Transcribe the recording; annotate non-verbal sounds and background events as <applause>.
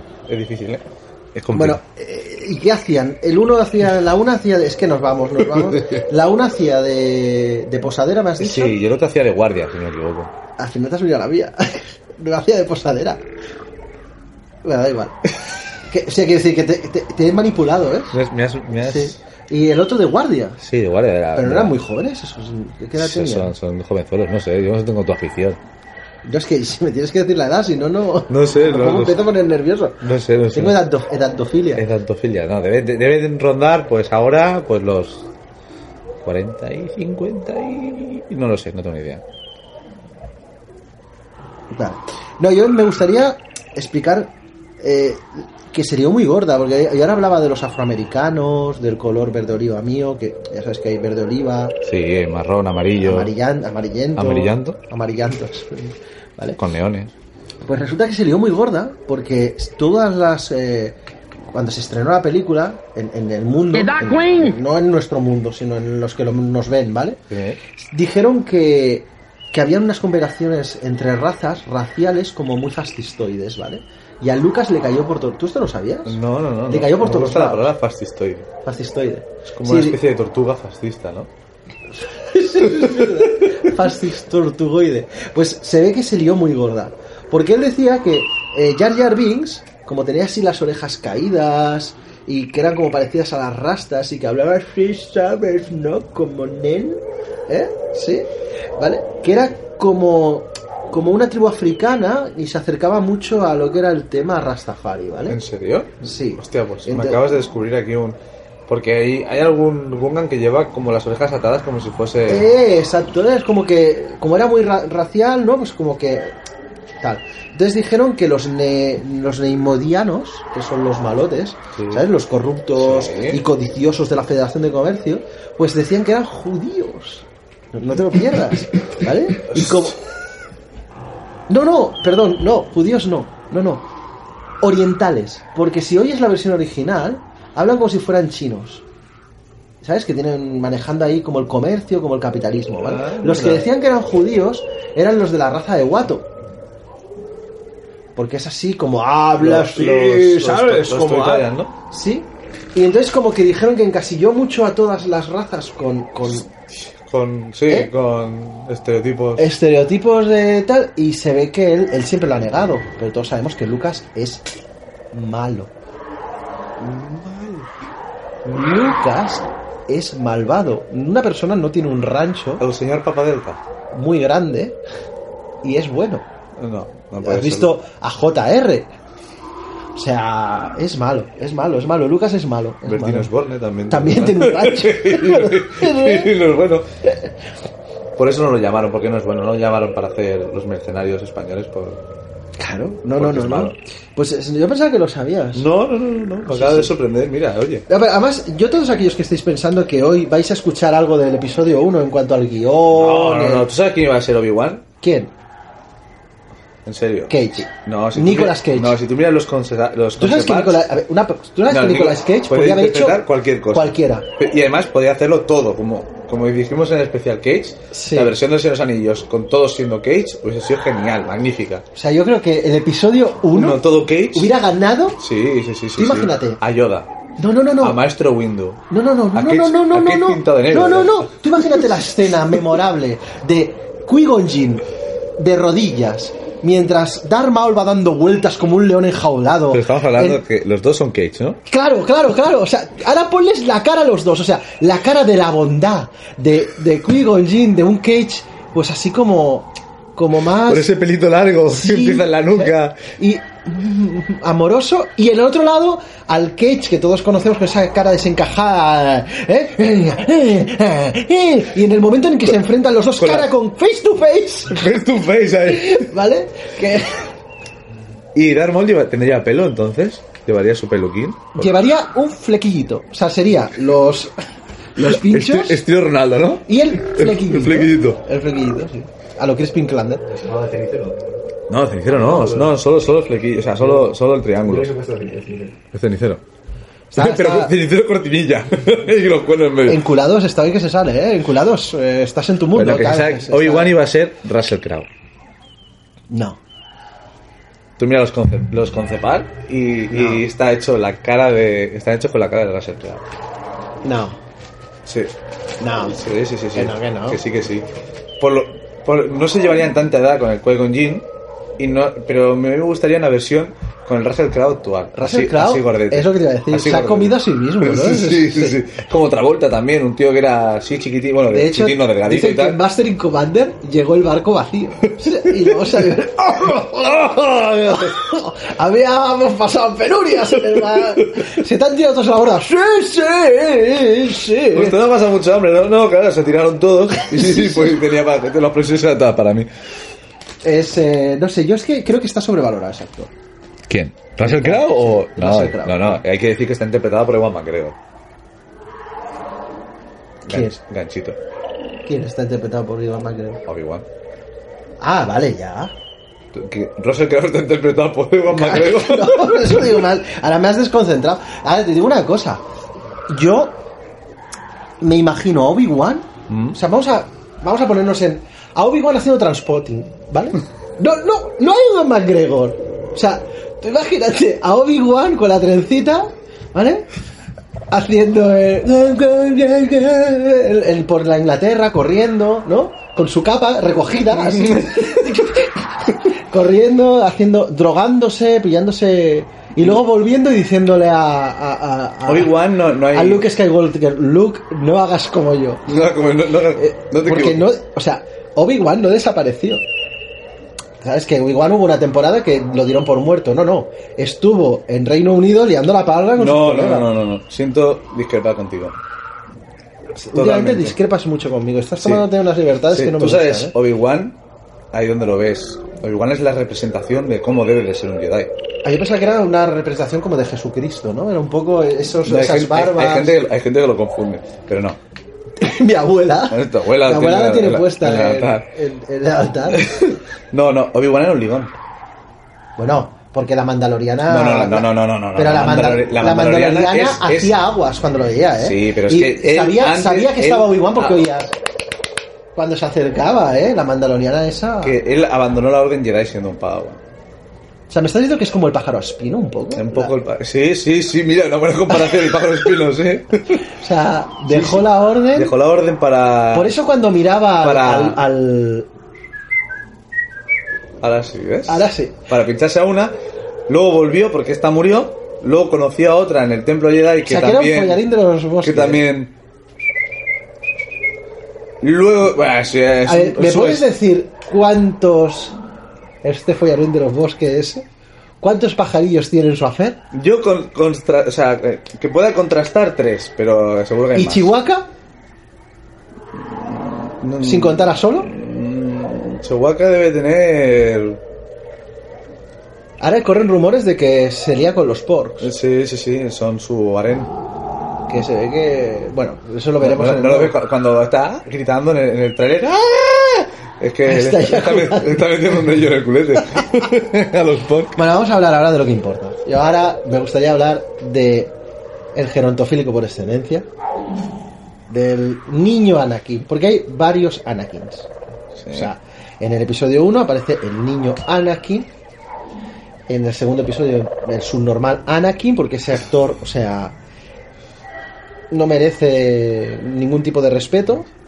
Es difícil, ¿eh? Es complicado. Bueno, eh, ¿y qué hacían? El uno hacía, la una hacía de, es que nos vamos, <laughs> nos vamos. La una hacía de, de posadera, me has dicho. sí, yo lo te hacía de guardia, si no me equivoco. Al final te has unido a la vía. <laughs> no hacía de posadera. Bueno, da igual. <laughs> Que, o sea, quiere decir que te, te- te he manipulado, ¿eh? Me has- me has- me has- Sí. Y el otro de guardia. Sí, de guardia de la- Pero no de eran la- muy jóvenes esos. ¿Qué edad Ah, Sí, Son, tenían? son jovenzuelos, no sé, yo no tengo tu afición. Yo es que <laughs> si me tienes que decir la edad, si no, no. No sé, no, tampoco no empiezo sé. a poner nervioso. No sé, no sé. Tengo edado- edatofilia. Es dantofilia, no, deben deben rondar pues ahora pues los 40 y 50 y... No lo sé, no tengo ni idea. Vale. No, yo me gustaría explicar eh, que sería muy gorda, porque yo ahora hablaba de los afroamericanos, del color verde oliva mío, que ya sabes que hay verde oliva, Sí, eh, marrón, amarillo, amarillan- amarillento. ¿Amarillanto? <laughs> Amarillantos. ¿Vale? con leones. Pues resulta que se lió muy gorda porque todas las... eh, cuando se estrenó la película, en, en el mundo... en- no en nuestro mundo, sino en los que lo- nos ven, ¿vale? Dijeron que, que habían unas comparaciones entre razas raciales como muy fascistoides, ¿vale? Y a Lucas le cayó por... to- ¿Tú esto lo sabías? No, no, no. Le no. cayó por Me todos gusta la lados. palabra fascistoide. Fascistoide. Es como Sí, una di- especie de tortuga fascista, ¿no? <laughs> Fascistortugoide. Pues se ve que se lió muy gorda. Porque él decía que eh, Jar Jar Binks, como tenía así las orejas caídas y que eran como parecidas a las rastas y que hablaba así, ¿sabes? ¿No? Como Nen. ¿Eh? ¿Sí? ¿Vale? Que era como, como una tribu africana y se acercaba mucho a lo que era el tema Rastafari, ¿vale? ¿En serio? Sí. Hostia, pues me Ente- acabas de descubrir aquí un... Porque hay, hay algún Gungan que lleva como las orejas atadas como si fuese... Eh, exacto, es como que, como era muy ra- racial, ¿no? Pues como que tal. Entonces dijeron que los, ne- los neimodianos, que son los malotes, Sí. ¿sabes? Los corruptos Sí. y codiciosos de la Federación de Comercio, pues decían que eran judíos. No te lo pierdas, ¿vale? Y como... <laughs> No, no, perdón, no, judíos no, no, no. Orientales, porque si oyes la versión original, hablan como si fueran chinos. ¿Sabes? Que tienen manejando ahí como el comercio, como el capitalismo, ¿vale? Ah, los que mira. decían que eran judíos eran los de la raza de Guato. Porque es así como habla Los- así, los- los- ¿sabes? los como ha- tuitayan, ¿no? Sí. Y entonces como que dijeron que encasilló mucho a todas las razas con, con Con, sí, ¿Eh? con este estereotipos. estereotipos de tal y se ve que él, él siempre lo ha negado. Pero todos sabemos que Lucas es malo. Lucas es malvado. Una persona no tiene un rancho ¿Al señor Papa Delta? muy grande y es bueno. No, no puede Has ser. visto a JR. O sea, es malo, es malo, es malo. Lucas es malo. es Bertino malo. Osborne también. También tiene un gancho. <laughs> no es bueno. Por eso no lo llamaron, porque no es bueno. No lo llamaron para hacer los mercenarios españoles. Por... Claro, no, no, Porque no, es no. malo. Pues es- yo pensaba que lo sabías. No, no, no, no. Me Sí, acaba sí. de sorprender. Mira, oye. A ver, Además, yo todos aquellos que estáis pensando que hoy vais a escuchar algo del episodio 1 en cuanto al guión... No, no, el- no. ¿Tú sabes quién iba a ser Obi-Wan? ¿Quién? ¿En serio? Cage. No, si tú Nicolas mi- Cage. No, si tú miras los conse- los ¿Tú sabes que concepts- Nicolas, a ver, una- ¿tú sabes No, que Nicolas Nicolas Cage puede podría haber hecho interpretar cualquier cosa. cualquiera? Pe- Y además podía hacerlo todo, como, como dijimos en el especial Cage, Sí. la versión de los Señor de los Anillos, con todos siendo Cage, hubiese sido genial, magnífica. O sea, yo creo que el episodio 1 No, todo Cage. hubiera ganado... Sí, sí, sí, sí. Tú sí. imagínate. A Yoda, No, no, no, no. a Maestro Windu. No, no, no, no, ¿A no, qué- no, no, no, a qué no. pinta de negro? no, no, no. Tú imagínate la escena memorable de Qui-Gon Jinn de rodillas mientras Darth Maul va dando vueltas como un león enjaulado. Pero estamos hablando En- que los dos son Cage, ¿no? Claro, claro, claro. O sea, ahora ponles la cara a los dos. O sea, la cara de la bondad de, de Qui-Gon Jinn, de un Cage, pues así como, como más... pelito largo Ah, <laughs> Sí. Y mm, amoroso. Y en el otro lado, al Cage, que todos conocemos con esa cara desencajada. ¿eh? Y en el momento en que se enfrentan los dos Con la- cara con face to face. Ver tu face ahí. ¿Vale? Que ¿Y Darth Maul lleva- tendría pelo entonces? ¿Llevaría su peluquín? llevaría un flequillito. O sea, sería los, los pinchos. Esti- Estilo Ronaldo, ¿no? Y el flequillito. El flequillito. El flequillito, sí. A lo Crispin Klander. No, de cenicero. No, cenicero no, no, solo, solo flequillo, o sea, solo, solo el triángulo. Yo que he puesto de cenicero. El cenicero. Está- <laughs> Pero está- cenicero cortinilla. <laughs> y los cuernos en medio. Enculados, está bien que se sale, ¿eh? Enculados, eh, estás en tu mundo. Bueno, que tal, se se sabe, Obi-Wan sale. iba a ser Russell Crowe. No. Tú mira los, conce- los concepal y, y está hecho la cara de. Está hecho con la cara de Russell Crowe. No. Sí, No. sí, sí, sí. sí. Ah, Que no, que no. sí, que sí. Por lo, por- no se llevarían tanta edad con el Qui-Gon Jinn, y no, pero me gustaría una versión con el Russell Crowe actual. Russell así, Crowe, así gordete. es lo que te iba a decir, Así se ha gordete. comido a sí mismo, <laughs> ¿no? sí, sí, sí, sí. Como Travolta también, un tío que era así chiquitito, bueno, De hecho, chiquitino, delgadito dicen y que tal. en Master in Commander llegó el barco vacío. y luego salió... <laughs> Habíamos pasado penurias en el mar. Se te han tirado todos a la borda. Sí, sí, sí. <laughs> Pues todo pasa mucho hambre, ¿no? No, claro, se tiraron <laughs> todos. Y sí, sí, pues tenía para los precios eran todas para mí. Es, eh, no sé, yo es que creo que está sobrevalorado ese actor. ¿Quién? ¿Russell Crowe o.? No, Russell Crowe. no, no, hay que decir que está interpretado por Ewan creo. ¿Quién? Ganchito. ¿Quién está interpretado por Iván McGregor? Obi-Wan. Ah, vale, ya. Que Russell Crowe está interpretado por Ewan McGregor. <laughs> No, eso digo mal. Ahora me has desconcentrado. Ahora te digo una cosa. Yo me imagino a Obi-Wan. O sea, vamos a, vamos a ponernos en. A Obi-Wan haciendo transporting, ¿vale? No, no, no hay Iwan McGregor. O sea, tú imagínate a Obi-Wan con la trencita, ¿vale? Haciendo el, el- el por la Inglaterra, corriendo, ¿no? Con su capa recogida, <laughs> así. corriendo, haciendo, drogándose, pillándose y luego volviendo y diciéndole a, a, a- a- Obi-Wan no, no hay. a Luke Skywalker, Luke, no hagas como yo, <laughs> No, como, no, no, no Eh, te porque equivoques. no, o sea, Obi Wan no desapareció. Sabes que Obi Wan hubo una temporada que lo dieron por muerto, no, no, estuvo en Reino Unido liando la palabra No, con sus no, colegas. no, no, no. Siento discrepar contigo. Últimamente Totalmente. discrepas mucho conmigo, estás Sí. tomándote unas libertades Sí, que no Tú me sabes, gustan, ¿eh? Obi-Wan, ahí donde lo ves. Obi-Wan es la representación de cómo debe de ser un Jedi. Ah, yo pensaba que era una representación como de Jesucristo, ¿no? Era un poco esos, No, hay, esas gente, hay- barbas. hay gente que, hay gente que lo confunde, pero no. <laughs> Mi abuela. Bueno, tu abuela mi la abuela tiene la tiene en la- puesta en el en, altar. en- en <laughs> el altar. No, no, Obi-Wan era un ligón. bueno, porque la mandaloriana. No, no, no, no, no, no, no, Pero la, la manda- Mandalori- la la mandaloriana, Mandaloriana es- es- hacía aguas cuando lo veía, ¿eh? Sí, pero es Y que él sabía, antes- sabía que estaba él- Obi-Wan porque ah. oía. Cuando se acercaba, ¿eh? La mandaloriana esa. Que él abandonó la Orden Jedi siendo un padawan. O sea, me estás diciendo que es como el pájaro espino, un poco. Un poco el pa- Sí, sí, sí, mira, una buena comparación, el pájaro espinos, ¿eh? O sea, dejó la orden. Dejó la Orden para... Por eso cuando miraba al- Para- al- al, Ahora sí, ¿ves? Ahora sí. Para pincharse a una, luego volvió porque esta murió, luego conoció a otra en el templo Jedi que sea, que era un también... follarín de los bosques. Que también... Luego... Bueno, sí, es A un- ver, ¿me eso es. puedes decir cuántos este follarón de los bosques ¿Cuántos pajarillos tiene en su afer? Yo con, constra- o sea, eh, que pueda contrastar tres, pero seguro que hay ¿Y más. Chihuahua? No, ¿Sin contar a solo? mm, Chihuahua debe tener... Ahora corren rumores de que se lía con los porcs. Eh, Sí, sí, sí, son su harén. Que se ve que. Bueno, eso lo No, veremos no- en el no lo nuevo. ves cu- cuando está gritando en el, en el trailer. ¡Ah! Es que le Está está, está met- eyaculando. está metiendo un dedillo en el <laughs> culete. a los porcos. Bueno, vamos a hablar ahora de lo que importa. Y ahora me gustaría hablar de el gerontofílico por excelencia, del niño Anakin, porque hay varios Anakins. O sea, en el episodio 1 aparece el niño Anakin, en el segundo episodio el subnormal Anakin, porque ese actor, o sea, no merece ningún tipo de respeto.